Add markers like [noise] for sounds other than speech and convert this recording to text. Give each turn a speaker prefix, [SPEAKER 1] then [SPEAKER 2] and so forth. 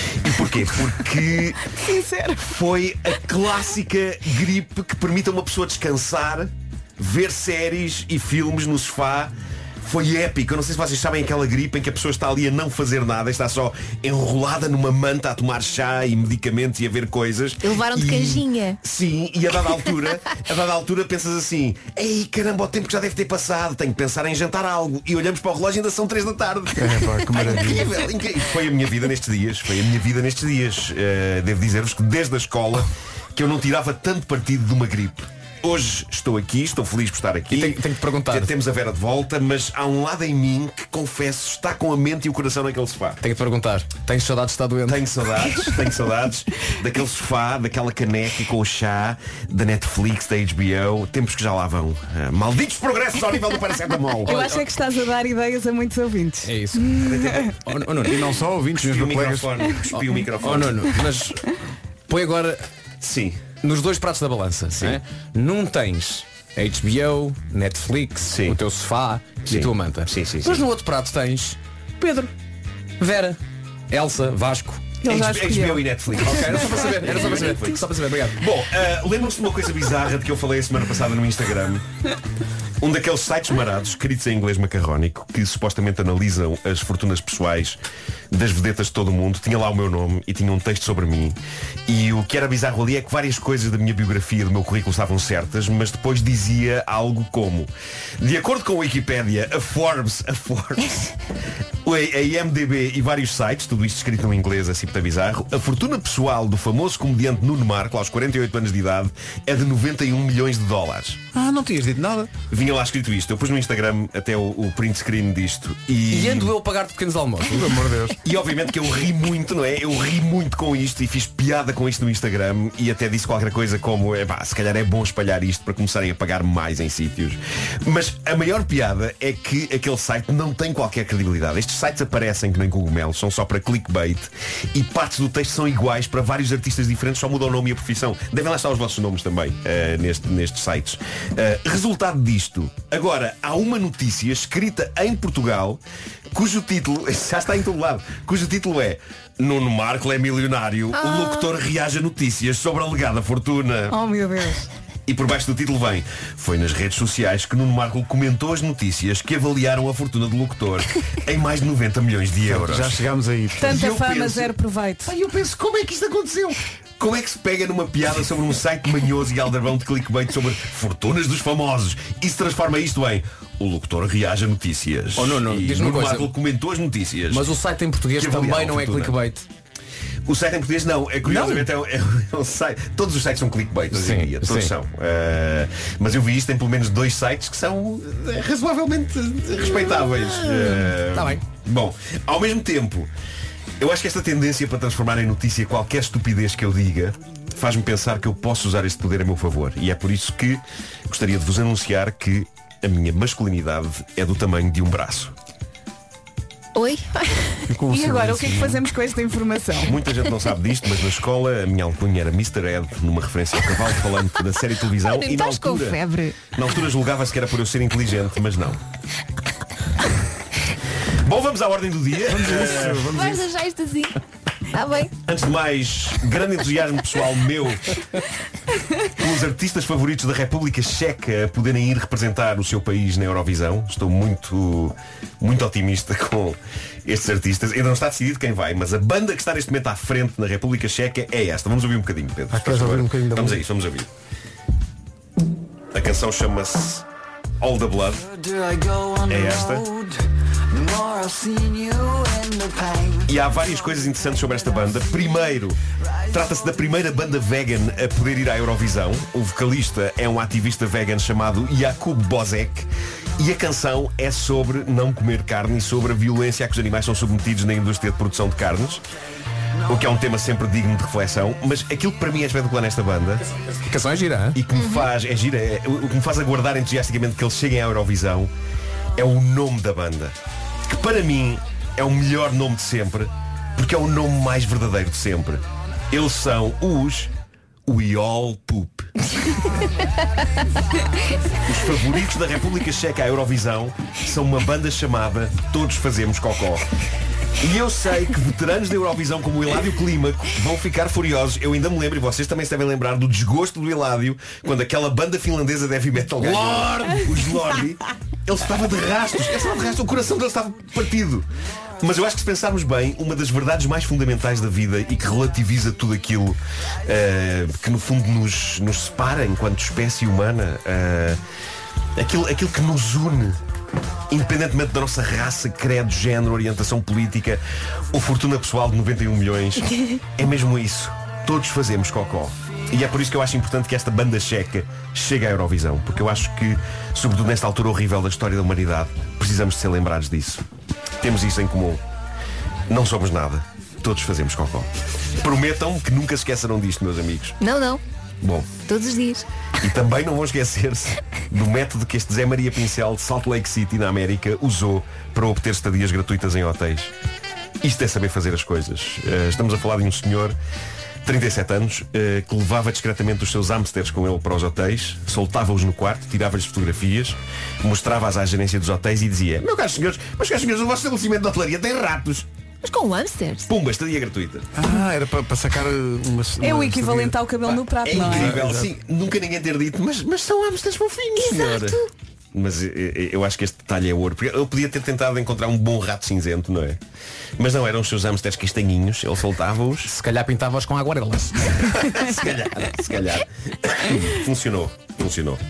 [SPEAKER 1] E porquê? Porque
[SPEAKER 2] Sincero.
[SPEAKER 1] Foi a clássica gripe que permite a uma pessoa descansar, ver séries e filmes no sofá. Foi épico. Eu não sei se vocês sabem aquela gripe em que a pessoa está ali a não fazer nada, está só enrolada numa manta a tomar chá e medicamentos e a ver coisas.
[SPEAKER 3] Levaram de
[SPEAKER 1] E-
[SPEAKER 3] canjinha.
[SPEAKER 1] Sim, e a dada altura, a dada altura pensas assim, ei caramba, o tempo que já deve ter passado, tenho que pensar em jantar algo. E olhamos para o relógio e ainda são 3 da tarde.
[SPEAKER 4] É,
[SPEAKER 1] [laughs]
[SPEAKER 4] pá, que maravilha.
[SPEAKER 1] Incrível, incrível. Foi a minha vida nestes dias, foi a minha vida nestes dias. Eh, devo dizer-vos que desde a escola que eu não tirava tanto partido de uma gripe. Hoje estou aqui, estou feliz por estar aqui. tenho, que perguntar. Já temos a Vera de volta, mas há um lado em mim que confesso está com a mente e o coração naquele sofá.
[SPEAKER 5] Tenho que te perguntar. Tens saudades de estar doente?
[SPEAKER 1] Tenho saudades, tenho saudades daquele sofá, daquela caneca com o chá, da Netflix, da HBO, tempos que já lá vão. Ah, malditos progressos ao nível do paracetamol.
[SPEAKER 2] Eu acho é que estás a dar ideias a muitos ouvintes.
[SPEAKER 5] É [laughs] isso. Oh, oh, Nuno.
[SPEAKER 4] E não só ouvintes,
[SPEAKER 5] Cuspi
[SPEAKER 4] meus
[SPEAKER 5] o
[SPEAKER 4] colegas.
[SPEAKER 5] microfone, cuspi o microfone. Oh, Nuno, mas põe agora
[SPEAKER 1] Sim.
[SPEAKER 5] nos dois pratos da balança. Não, é? Não tens HBO, Netflix, o teu sofá e a tua manta. Sim, sim, Mas no outro prato tens Pedro, Vera, Elsa, Vasco.
[SPEAKER 1] Ele já HBO escolheu. e Netflix.
[SPEAKER 5] Ok, era só para saber, era só para saber.
[SPEAKER 1] Netflix.
[SPEAKER 5] Só para saber, obrigado.
[SPEAKER 1] Bom, ah, lembram-se de uma coisa bizarra de que eu falei a semana passada no Instagram? Um daqueles sites marados, escritos em inglês macarrónico, que supostamente analisam as fortunas pessoais das vedetas de todo o mundo, tinha lá o meu nome e tinha um texto sobre mim. E o que era bizarro ali é que várias coisas da minha biografia, do meu currículo estavam certas, mas depois dizia algo como, de acordo com a Wikipédia, a Forbes, a Forbes, a a IMDB e vários sites, tudo isto escrito em inglês, assim para bizarro, a fortuna pessoal do famoso comediante Nuno Marco, aos 48 anos de idade, é de 91 milhões de dólares.
[SPEAKER 4] Ah, não tinhas dito nada.
[SPEAKER 1] Vinha lá escrito isto. Eu pus no Instagram até o, o print screen disto. E,
[SPEAKER 5] E ando eu a pagar-te pequenos almoços. Pelo
[SPEAKER 4] amor de Deus.
[SPEAKER 1] e obviamente que eu ri muito, não é? Eu ri muito com isto e fiz piada com isto no Instagram e até disse qualquer coisa como, é pá, se calhar é bom espalhar isto para começarem a pagar mais em sítios. Mas a maior piada é que aquele site não tem qualquer credibilidade. Estes sites aparecem que nem cogumelos, são só para clickbait e partes do texto são iguais para vários artistas diferentes, só mudam o nome e a profissão. Devem lá estar os vossos nomes também eh, neste, nestes sites. Eh, resultado disto, agora há uma notícia escrita em Portugal cujo título, [laughs] já está em todo lado, cujo título é Nuno Marco é milionário,
[SPEAKER 2] Ah.
[SPEAKER 1] o locutor reage a notícias sobre a alegada fortuna.
[SPEAKER 2] Oh meu Deus.
[SPEAKER 1] E por baixo do título vem Foi nas redes sociais que Nuno Marco comentou as notícias que avaliaram a fortuna do
[SPEAKER 2] [laughs]
[SPEAKER 1] locutor em mais de 90 milhões de euros.
[SPEAKER 4] Já chegámos aí.
[SPEAKER 1] E
[SPEAKER 2] Tanta
[SPEAKER 1] eu
[SPEAKER 2] fama,
[SPEAKER 1] penso-
[SPEAKER 2] zero proveito.
[SPEAKER 1] Ai, eu penso, como é que isto aconteceu? Como é que se pega numa piada sobre um site manhoso e aldrabão de clickbait sobre fortunas dos famosos e se transforma isto em o locutor reage a notícias?
[SPEAKER 5] Oh, Nuno,
[SPEAKER 1] E
[SPEAKER 5] diz-me uma
[SPEAKER 1] Nuno
[SPEAKER 5] coisa.
[SPEAKER 1] Marco comentou as notícias.
[SPEAKER 5] Mas o site em português
[SPEAKER 1] Que avaliaram
[SPEAKER 5] também
[SPEAKER 1] a
[SPEAKER 5] não é
[SPEAKER 1] fortuna.
[SPEAKER 5] clickbait.
[SPEAKER 1] O site em português não, é curiosamente É, um, é um site. Todos os sites são clickbait hoje
[SPEAKER 5] Sim,
[SPEAKER 1] em dia, todos
[SPEAKER 5] sim.
[SPEAKER 1] são. Eh, mas eu vi
[SPEAKER 4] Ah. É.
[SPEAKER 1] isto em pelo menos dois sites que são eh, razoavelmente eh, respeitáveis. Eh,
[SPEAKER 5] Tá bem.
[SPEAKER 1] Bom, ao mesmo tempo, eu acho que esta tendência para transformar em notícia qualquer estupidez que eu diga faz-me pensar que eu posso usar este poder a meu favor. E é por isso que gostaria de vos anunciar que a minha masculinidade é do tamanho de um braço.
[SPEAKER 3] Oi?
[SPEAKER 1] um
[SPEAKER 2] E
[SPEAKER 1] silêncio.
[SPEAKER 2] agora, o que é que fazemos com esta informação?
[SPEAKER 1] Muita gente não sabe disto, mas na escola a minha alcunha era Mr. Ed, numa referência ao cavalo falante da série de televisão.
[SPEAKER 3] Olha,
[SPEAKER 1] e na
[SPEAKER 3] estás com
[SPEAKER 1] altura,
[SPEAKER 3] febre.
[SPEAKER 1] na altura julgava-se que era por eu ser inteligente, mas não. Bom, vamos à ordem do dia. Eh, vamos a
[SPEAKER 3] Vais deixar isto assim? Está bem?
[SPEAKER 1] Antes de mais, grande entusiasmo pessoal meu pelos artistas favoritos da República Checa a poderem ir representar o seu país na Eurovisão. Estou muito, muito otimista com estes artistas. Ainda não está decidido quem vai, mas a banda que está neste momento à frente na República Checa é esta. Vamos ouvir um bocadinho, Pedro.
[SPEAKER 4] Ah, queres ouvir um bocadinho da
[SPEAKER 1] vamos a
[SPEAKER 4] música?
[SPEAKER 1] isso, vamos ouvir. A canção chama-se All the Blood. É esta. E há várias coisas interessantes sobre esta banda. Primeiro, trata-se da primeira banda vegan a poder ir à Eurovisão. O vocalista é um ativista vegan chamado Jakub Bozek. E a canção é sobre não comer carne e sobre a violência a que os animais são submetidos na indústria de produção de carnes. O que é um tema sempre digno de reflexão, mas aquilo que para mim é espetacular nesta banda. A canção é gira, E que me faz, é gira, é- o o que me faz aguardar entusiasticamente que eles cheguem à Eurovisão é o nome da banda. Que para mim é o melhor nome de sempre, porque é o nome mais verdadeiro de sempre. Eles são os We All Poop. Os favoritos da República Checa à Eurovisão são uma banda chamada Todos Fazemos Cocó. E eu sei que veteranos da Eurovisão como o Eládio Clímaco vão ficar furiosos. Eu ainda me lembro, e vocês também se devem lembrar, do desgosto do Eládio quando aquela banda finlandesa de heavy metal ganhou.
[SPEAKER 6] Lorde!
[SPEAKER 1] Os Lorde. Ele estava de rastos. Ele estava de rastos. O coração dele estava partido. Mas eu acho que se pensarmos bem, uma das verdades mais fundamentais da vida e que relativiza tudo aquilo eh, que no fundo nos, nos separa enquanto espécie humana, eh, aquilo, aquilo que nos une, independentemente da nossa raça, credo, género, orientação política ou fortuna pessoal de 91 milhões, é mesmo isso. Todos fazemos cocó. E é por isso que eu acho importante que esta banda checa chegue à Eurovisão, porque eu acho que, sobretudo nesta altura horrível da história da humanidade, precisamos de ser lembrados disso. Temos isso em comum. Não somos nada. Todos fazemos cocó. Prometam que nunca se esquecerão disto, meus amigos.
[SPEAKER 3] Não, não.
[SPEAKER 1] Bom,
[SPEAKER 3] Todos os dias.
[SPEAKER 1] e também não vão esquecer-se do método que este Zé Maria Pincel de Salt Lake City, na América, usou para obter estadias gratuitas em hotéis. Isto é saber fazer as coisas. Eh, Estamos a falar de um senhor, 37 anos, eh, que levava discretamente os seus hamsters com ele para os hotéis, soltava-os no quarto, tirava-lhes fotografias, mostrava-as à gerência dos hotéis e dizia Meu caros senhores, mas caros senhores, o vosso estabelecimento de hotelaria tem ratos.
[SPEAKER 3] Mas com hamsters?
[SPEAKER 1] Pumba, estadia gratuita.
[SPEAKER 4] Ah, era para, para sacar eh, uma
[SPEAKER 2] É o equivalente ao cabelo no prato,
[SPEAKER 1] É
[SPEAKER 2] não é?
[SPEAKER 1] incrível, sim. Nunca ninguém ter dito, mas, mas são hamsters fofinhos. senhora." Mas eh, eh, eu acho que este detalhe é ouro. Porque ele podia ter tentado encontrar um bom rato cinzento, não é? Mas não, eram os seus hamsters castanhinhos, ele soltava-os. Se calhar pintava-os com aguarelas. [laughs] se calhar, se calhar. [coughs] Funcionou, funcionou.